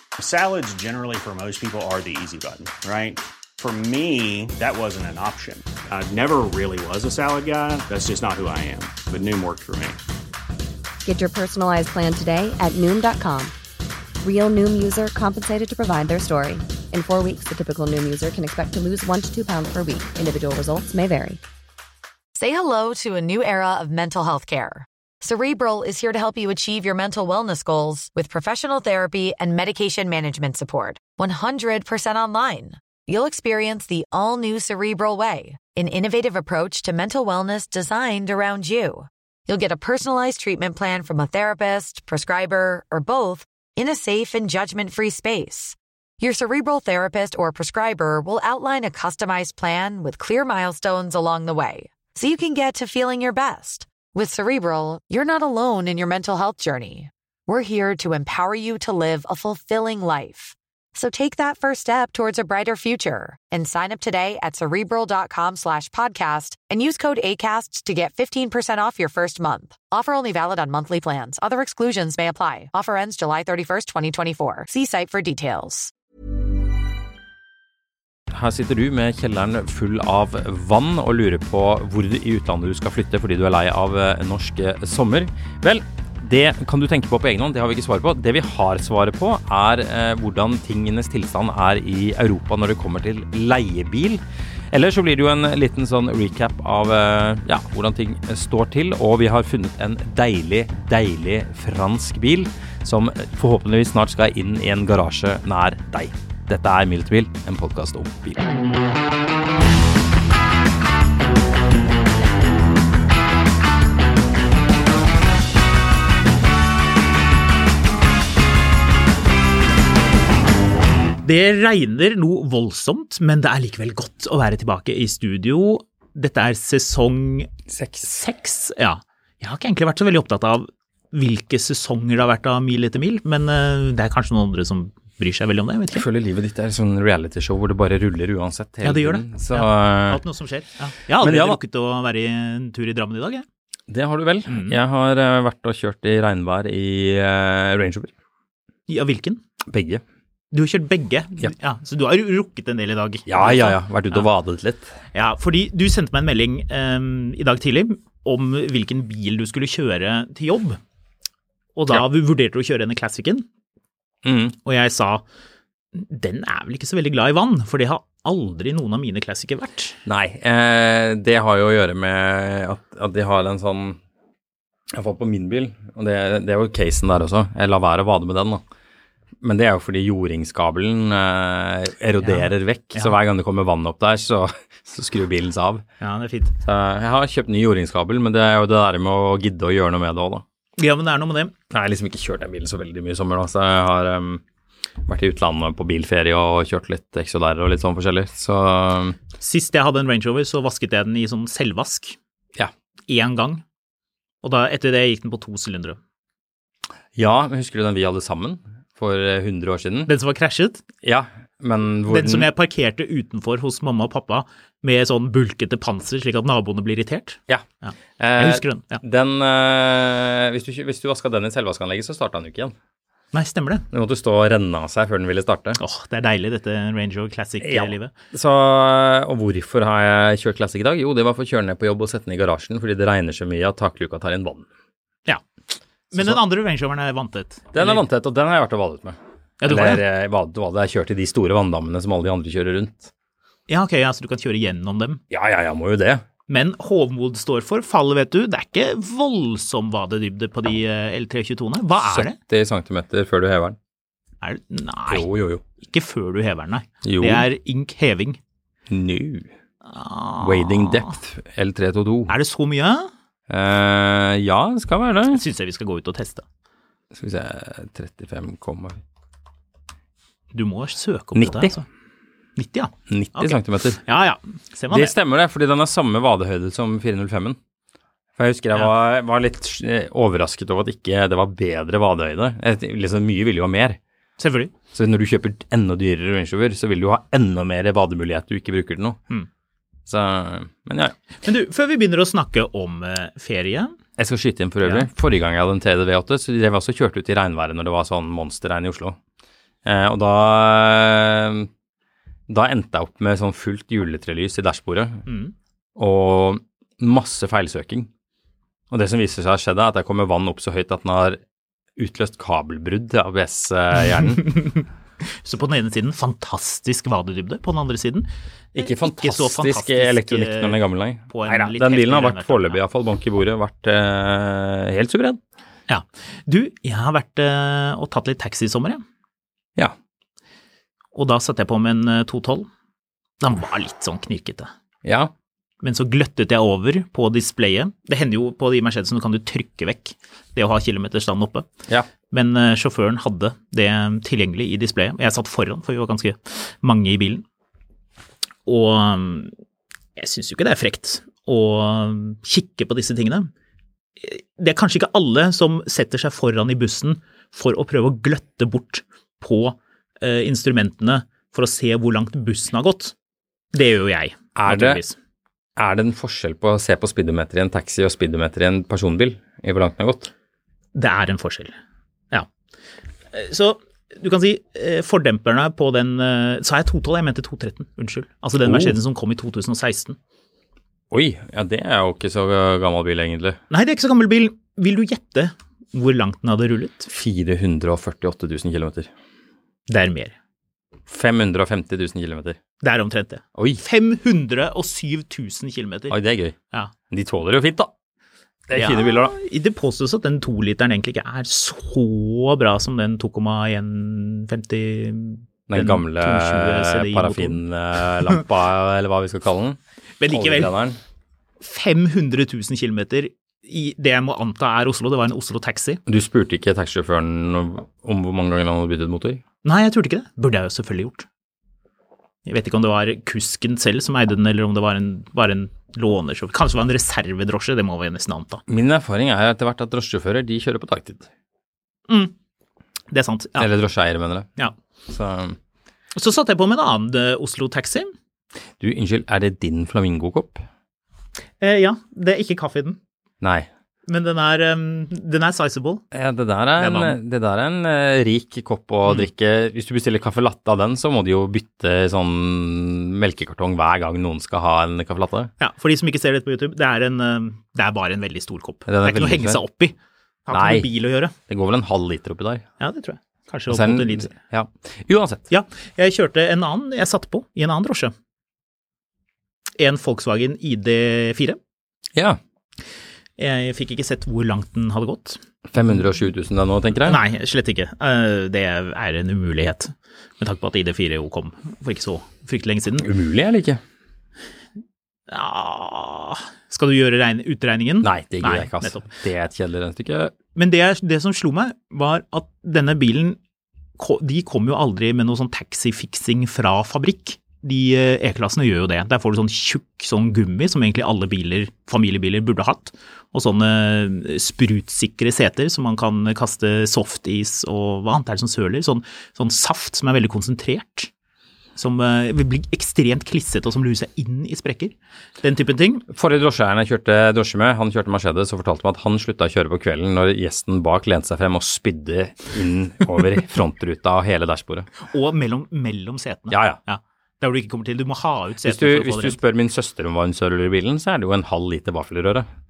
Salads, generally, for most people, are the easy button, right? For me, that wasn't an option. I never really was a salad guy. That's just not who I am. But Noom worked for me. Get your personalized plan today at Noom.com. Real Noom user compensated to provide their story. In four weeks, the typical Noom user can expect to lose one to two pounds per week. Individual results may vary. Say hello to a new era of mental health care. Cerebral is here to help you achieve your mental wellness goals with professional therapy and medication management support. 100% online. You'll experience the all new Cerebral Way, an innovative approach to mental wellness designed around you. You'll get a personalized treatment plan from a therapist, prescriber, or both in a safe and judgment free space. Your cerebral therapist or prescriber will outline a customized plan with clear milestones along the way so you can get to feeling your best. With Cerebral, you're not alone in your mental health journey. We're here to empower you to live a fulfilling life. So take that first step towards a brighter future and sign up today at cerebral.com slash podcast and use code ACAST to get 15% off your first month. Offer only valid on monthly plans. Other exclusions may apply. Offer ends July 31st, 2024. See site for details. Her sitter du med kjelleren full av vann og lurer på hvor i utlandet du skal flytte fordi du er lei av eh, norsk eh, sommer. Vel, det kan du tenke på på egen hånd, det har vi ikke svar på. Det vi har svaret på, er eh, hvordan tingenes tilstand er i Europa når det kommer til leiebil. Eller så blir det jo en liten sånn recap av eh, ja, hvordan ting står til. Og vi har funnet en deilig, deilig fransk bil som forhåpentligvis snart skal inn i en garasje nær deg. Dette er Miltbil, en podkast om bil. Det regner noe voldsomt, men det er likevel godt å være tilbake i studio. Dette er sesong Seks. seks. Ja. Jeg har ikke egentlig vært så veldig opptatt av hvilke sesonger det har vært av Mil etter mil, men eh, det er kanskje noen andre som bryr seg veldig om det. jeg vet Jeg ikke. føler livet ditt er et sånn realityshow hvor det bare ruller uansett. hele Ja, det gjør det. tiden. Så eh, Ja. Alt noe som skjer. Ja. Jeg har Men allerede ja da. rukket å være i en tur i Drammen i dag, jeg. det har du vel. Mm. Jeg har eh, vært og kjørt i regnvær i eh, Range Rover. Ja, hvilken? Begge. Du har kjørt begge, Ja. så du har rukket en del i dag. Ja, ja, ja. Vært ute og vadet litt. Ja, fordi du sendte meg en melding em, i dag tidlig om hvilken bil du skulle kjøre til jobb. Og da Ja. vurderte du å kjøre denne Classicen, Mm. og jeg sa den er vel ikke så veldig glad i vann, for det har aldri noen av mine Classicer vært. Nei, eh, det har jo å gjøre med at, at de har en sånn Iallfall på min bil, og det, det er jo casen der også. Jeg lar være å vade med den, da. Men det er jo fordi jordingskabelen eh, eroderer vekk, så hver gang det kommer vann opp der, så, så skrur bilen seg av. Ja, det er fint. Så jeg har kjøpt ny jordingskabel, men det er jo det der med å gidde å gjøre noe med det òg, da. Ja, men det er noe med det. Jeg har liksom ikke kjørt den bilen så veldig mye i sommer, da, så jeg har em, vært i utlandet på bilferie og kjørt litt ekstra der og litt sånn forskjellig. Så um, Sist jeg hadde en Range Rover, så vasket jeg den i sånn selvvask. Ja. Én gang. Og da, etter det gikk den på to sylindere. ja, men husker du den vi hadde sammen for eh, 100 år siden? Den som var krasjet, Ja, men hvor den som jeg parkerte utenfor hos mamma og pappa med sånn bulkete panser, slik at naboene ble irritert. Ja. Ja. Eh, Jeg husker den. Ja. den, eh, hvis, du, ikke- hvis du vaska den i selvvaskanlegget, så starta den jo ikke igjen. Nei, stemmer det. Den måtte stå og renne av seg før den ville starte. Åh, det er deilig dette Range Rover Classic-livet. Så, eh, og hvorfor har jeg kjørt Classic i dag? Jo, det var for å kjøre ned på jobb og sette den i garasjen fordi det regner så mye at takluka tar inn vann. Ja. Men den andre Range Roveren er vanntett. Den er vanntett, og den har jeg vært og vadet med. Ja, du har Eller det? eh, vadet og vadet, jeg har kjørt i de store vanndammene som alle de andre kjører rundt. Ja, ok, ja, så du kan kjøre gjennom dem. Ja, ja, ja, må jo det. Men Hovmod står for fallet, vet du. Det er ikke voldsom vadedybde på de eh, L322-ene. Hva er 70 det? cm før du hever den. Er det? Nei, Jo, jo, jo. ikke før du hever den, nei. Jo. Det er ink heving. New. Ah. Wading depth, L322. Er det så mye? Eh, ja, det skal være det. Syns jeg vi skal gå ut og teste. Skal vi se 35, Du må søke om 90. dette. Altså. 90, ja. 90 Ok. cm. Ja ja, ser man Det det. stemmer det, fordi den har samme vadehøyde som 405-en. For jeg husker jeg Ja. var, var litt eh, overrasket over at ikke det var bedre vadehøyde. Jeg- Liksom, mye ville jo ha mer. Selvfølgelig. Så når du kjøper enda dyrere Range Rover, så vil du ha enda mer vademulighet du ikke bruker til noe. Så, men ja, ja. Men du, før vi begynner å snakke om eh, ferie Jeg skal skyte inn for øvrig. Ja. Forrige gang jeg hadde en TDV8, så drev jeg også og kjørte ut i regnværet når det var sånn monsterregn i Oslo. Eh, og da da endte jeg opp med sånn fullt juletrelys i dashbordet Mm. og masse feilsøking. Og det som viser seg å ha skjedd, er at jeg kom med vann opp så høyt at den har utløst kabelbrudd til ABS-hjernen. Så på den ene siden fantastisk vadedybde, på den andre siden eh, Ikke fantastisk, så fantastisk, eh, elektronikk når den er gammel, nei. på en Neida, litt den bilen har heftig vært grønn foreløpig, versjon, iallfall, bank i bordet, vært eh, helt suveren. Ja. Du, jeg har vært eh, og tatt litt taxi i sommer, jeg. Ja. Og da satte jeg på med en eh, 212. Den var litt sånn knirkete. Ja. Men så gløttet jeg over på displayet. Det hender jo på de Mercedesene kan du trykke vekk det å ha kilometerstand oppe. Ja. Men eh, sjåføren hadde det tilgjengelig i displayet. Jeg satt foran, for vi var ganske mange i bilen. Og mm, jeg syns jo ikke det er frekt å mm, kikke på disse tingene. Det er kanskje ikke alle som setter seg foran i bussen for å prøve å gløtte bort på eh, instrumentene for å se hvor langt bussen har gått. Det gjør jo jeg. Er det- naturligvis. Er det en forskjell på å se på speedometer i en taxi og speedometer i en personbil? I hvor langt den har gått? Det er en forskjell, ja. Eh, Så du kan si eh, fordemperne på den eh, Sa jeg 212? Jeg mente 213, unnskyld. Altså den Oh. Mercedesen som kom i 2016. Oi, ja det er jo ikke så gammel bil egentlig. Nei, det er ikke så gammel bil. Vil du gjette hvor langt den hadde rullet? 448 000 km. Det er mer. 550 000 km. Det er omtrent det. Oi, 507 000 km. oi, det er gøy. Ja. De tåler jo fint, da. Det er Ja, fine biler, da. Det påstås at den toliteren egentlig ikke er så bra som den 2,150 Den, E gamle 220 CDI -motoren. parafinlampa, eller hva vi skal kalle den. Men likevel, Oljebrenneren. 500 000 km i det jeg må anta er Oslo. Det var en Oslo Taxi. Du spurte ikke taxisjåføren om om hvor mange ganger han hadde byttet motor? Nei, jeg turte ikke det. Burde jeg jo selvfølgelig gjort. Jeg vet ikke om det var kusken selv som eide den, eller om det var en, var en lånesjåfør. Kanskje det var en reservedrosje, det må vi nesten anta. Min erfaring er etter hvert at drosjesjåfører de kjører på dagtid. Det er sant. Ja. Eller drosjeeiere, mener jeg. ja. Så Så satte jeg på med en annen eh, Oslo-taxi. du, unnskyld, er det din flamingokopp? Eh, ja, det er ikke kaffe i den, Nei. men den er, um, den er sizable. Ja, det der er Det er Mm. en, vann. det der er en eh, rik kopp å drikke. Hvis du bestiller caffè latte av den, så må de jo bytte sånn melkekartong hver gang noen skal ha en caffè latte. Ja, For de som ikke ser dette på YouTube, det er, en, eh, det er bare en veldig stor kopp. Den det er er ikke noe å veldig henge svær. seg opp i. Det har Nei. ikke noe bil å gjøre. Det går vel en halv liter oppi der. Ja, det tror jeg. Kanskje Og opp så er mot en den- liter. ja. Uansett. Ja, jeg kjørte en annen jeg satt på i en annen drosje. En Volkswagen ID4. Ja. Jeg fikk ikke sett hvor langt den hadde gått. 507 000 er nå, tenker jeg. Nei, slett ikke. Eh, Det er en umulighet, med tanke på at ID4 jo kom for ikke så fryktelig lenge siden. Umulig eller ikke? Ja, skal du gjøre regn- utregningen? Nei, det gidder jeg ikke, ass. nettopp. Det er et kjedelig regnestykke. Men det, er- det som slo meg, var at denne bilen ko- De kom jo aldri med noe sånn taxifiksing fra fabrikk. De eh, E-klassene gjør jo det. Der får du sånn tjukk sånn gummi som egentlig alle biler, familiebiler burde hatt. Og sånne eh, sprutsikre seter som man kan kaste softis og hva annet er det som søler? Sånn, sånn saft som er veldig konsentrert. Som eh, vil bli ekstremt klissete og som lurer seg inn i sprekker. Den typen ting. Forrige drosjeeieren jeg kjørte drosje med, han kjørte Mercedes og fortalte meg at han slutta å kjøre på kvelden når gjesten bak lente seg frem og spydde inn over frontruta og hele dashbordet. Og mellom, mellom setene. Ja, ja. Der hvor du ikke kommer til. Du må ha ut Hvis setene. du, for å få hvis det du rent. spør min søster om hva hun søler i bilen, så er det jo en halv liter vaffel i røret.